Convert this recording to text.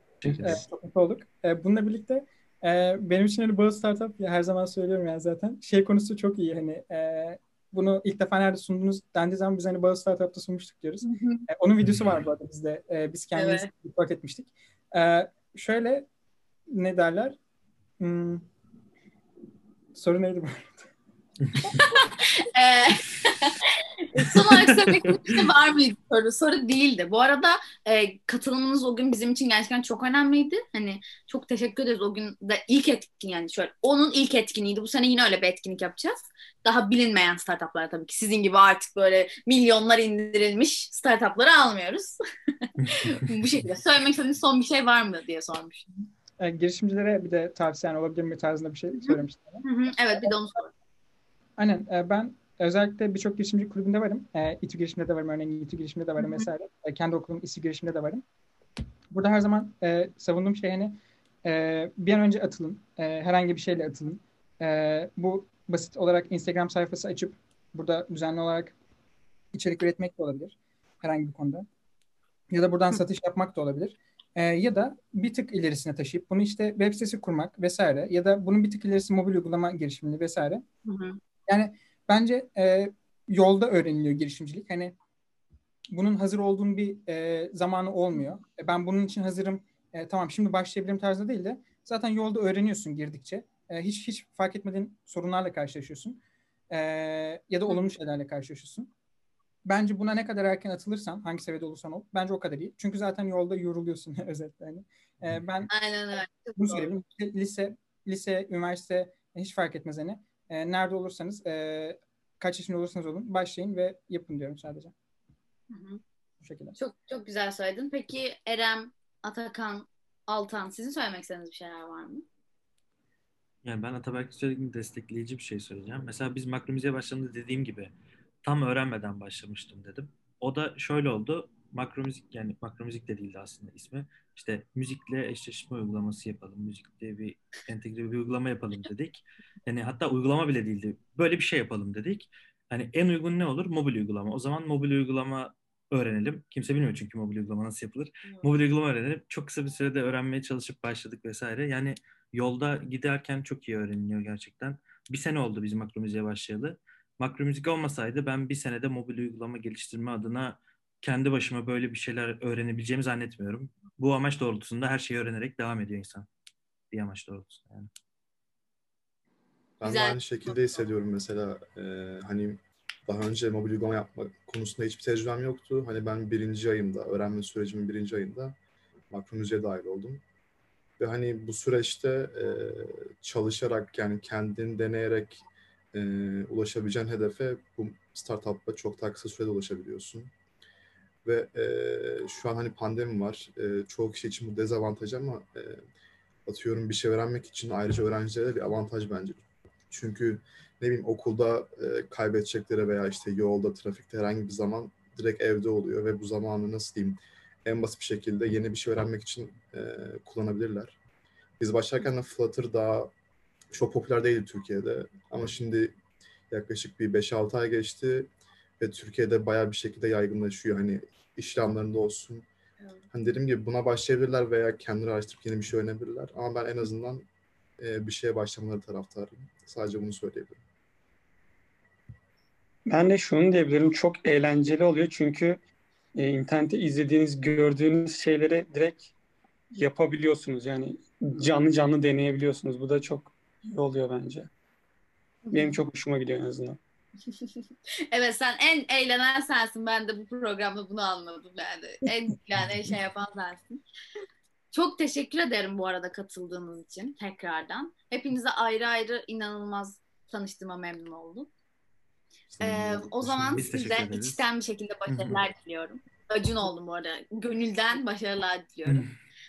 Evet, çok mutlu olduk. Ee, bununla birlikte e, benim için hani Bağız Startup ya her zaman söylüyorum yani zaten şey konusu çok iyi hani e, bunu ilk defa nerede sundunuz dendiği zaman biz hani Bağız Startup'ta sunmuştuk diyoruz. E, onun videosu var bu arada bizde. E, biz kendimiz evet. etmiştik. E, şöyle ne derler? Hmm, soru neydi bu arada? Son olarak söylemek şey var mıydı soru? Soru değildi. Bu arada e, katılımınız o gün bizim için gerçekten çok önemliydi. Hani çok teşekkür ederiz o gün de ilk etkin yani şöyle onun ilk etkinliğiydi. Bu sene yine öyle bir etkinlik yapacağız. Daha bilinmeyen startuplara tabii ki sizin gibi artık böyle milyonlar indirilmiş startupları almıyoruz. Bu şekilde. Söylemek istediğiniz son bir şey var mı diye sormuştum. E, girişimcilere bir de tavsiyen olabilir mi tarzında bir şey söylemiştim. Evet bir de onu sor. Aynen. E, ben özellikle birçok girişimci kulübünde varım. E, İTÜ girişiminde de varım. Örneğin İTÜ girişiminde de varım Hı hı. vesaire. E, kendi okulum İSİ girişiminde de varım. Burada her zaman e, savunduğum şey hani e, bir an önce atılın. E, herhangi bir şeyle atılın. E, bu basit olarak Instagram sayfası açıp burada düzenli olarak içerik üretmek de olabilir. Herhangi bir konuda. Ya da buradan satış yapmak da olabilir. E, ya da bir tık ilerisine taşıyıp bunu işte web sitesi kurmak vesaire ya da bunun bir tık ilerisi mobil uygulama girişimini vesaire. Hı hı. Yani bence e, yolda öğreniliyor girişimcilik. Hani bunun hazır olduğum bir e, zamanı olmuyor. E, ben bunun için hazırım. E, tamam şimdi başlayabilirim tarzında değil de zaten yolda öğreniyorsun girdikçe. E, hiç hiç fark etmediğin sorunlarla karşılaşıyorsun. E, ya da olumlu şeylerle karşılaşıyorsun. Bence buna ne kadar erken atılırsan, hangi seviyede olursan ol, bence o kadar iyi. Çünkü zaten yolda yoruluyorsun özetle. Hani. E, ben Aynen öyle. Bunu. İşte Lise, lise, üniversite hiç fark etmez hani. E, nerede olursanız, e, kaç yaşında olursanız olun, başlayın ve yapın diyorum sadece. Hı hı. Bu şekilde. Çok çok güzel söyledin. Peki Erem, Atakan, Altan sizin söylemek istediğiniz bir şeyler var mı? Yani ben Ataberk'in söylediğini destekleyici bir şey söyleyeceğim. Mesela biz makromizeye başladığında dediğim gibi tam öğrenmeden başlamıştım dedim. O da şöyle oldu. Makromüzik yani makromüzik de değildi aslında ismi. İşte müzikle eşleşme uygulaması yapalım. Müzikle bir entegre bir uygulama yapalım dedik. Yani hatta uygulama bile değildi. Böyle bir şey yapalım dedik. Hani en uygun ne olur? Mobil uygulama. O zaman mobil uygulama öğrenelim. Kimse bilmiyor çünkü mobil uygulama nasıl yapılır. Mobil uygulama öğrenelim. Çok kısa bir sürede öğrenmeye çalışıp başladık vesaire. Yani yolda giderken çok iyi öğreniliyor gerçekten. Bir sene oldu bizim makromüziğe başlayalı. Makromüzik olmasaydı ben bir senede mobil uygulama geliştirme adına kendi başıma böyle bir şeyler öğrenebileceğimi zannetmiyorum. Bu amaç doğrultusunda her şeyi öğrenerek devam ediyor insan. Bir amaç doğrultusunda yani. Ben Güzel. de aynı şekilde hissediyorum mesela e, hani daha önce mobil uygulama yapma konusunda hiçbir tecrübem yoktu. Hani ben birinci ayımda, öğrenme sürecimin birinci ayında makro müziğe dahil oldum. Ve hani bu süreçte e, çalışarak yani kendin deneyerek e, ulaşabileceğin hedefe bu startup'la çok daha kısa sürede ulaşabiliyorsun. Ve e, şu an hani pandemi var. E, çoğu kişi için bu dezavantaj ama e, atıyorum bir şey öğrenmek için ayrıca öğrencilere bir avantaj bence. Çünkü ne bileyim okulda e, kaybedecekleri veya işte yolda, trafikte herhangi bir zaman direkt evde oluyor ve bu zamanı nasıl diyeyim en basit bir şekilde yeni bir şey öğrenmek için e, kullanabilirler. Biz başlarken de Flutter daha çok popüler değildi Türkiye'de ama şimdi yaklaşık bir 5-6 ay geçti ve Türkiye'de bayağı bir şekilde yaygınlaşıyor. Hani iş ilanlarında olsun. Evet. Hani dediğim gibi buna başlayabilirler veya kendileri araştırıp yeni bir şey öğrenebilirler. Ama ben en azından e, bir şeye başlamaları taraftarıyım. Sadece bunu söyleyebilirim. Ben de şunu diyebilirim. Çok eğlenceli oluyor çünkü e, internette izlediğiniz, gördüğünüz şeyleri direkt yapabiliyorsunuz. Yani canlı canlı deneyebiliyorsunuz. Bu da çok iyi oluyor bence. Benim çok hoşuma gidiyor en azından. evet sen en eğlenen sensin. Ben de bu programda bunu anladım yani. En yani şey yapan sensin. Çok teşekkür ederim bu arada katıldığınız için tekrardan. Hepinize ayrı ayrı inanılmaz tanıştığıma memnun oldum. Ee, o zaman size içten bir şekilde başarılar diliyorum. Acun oldum bu arada. Gönülden başarılar diliyorum.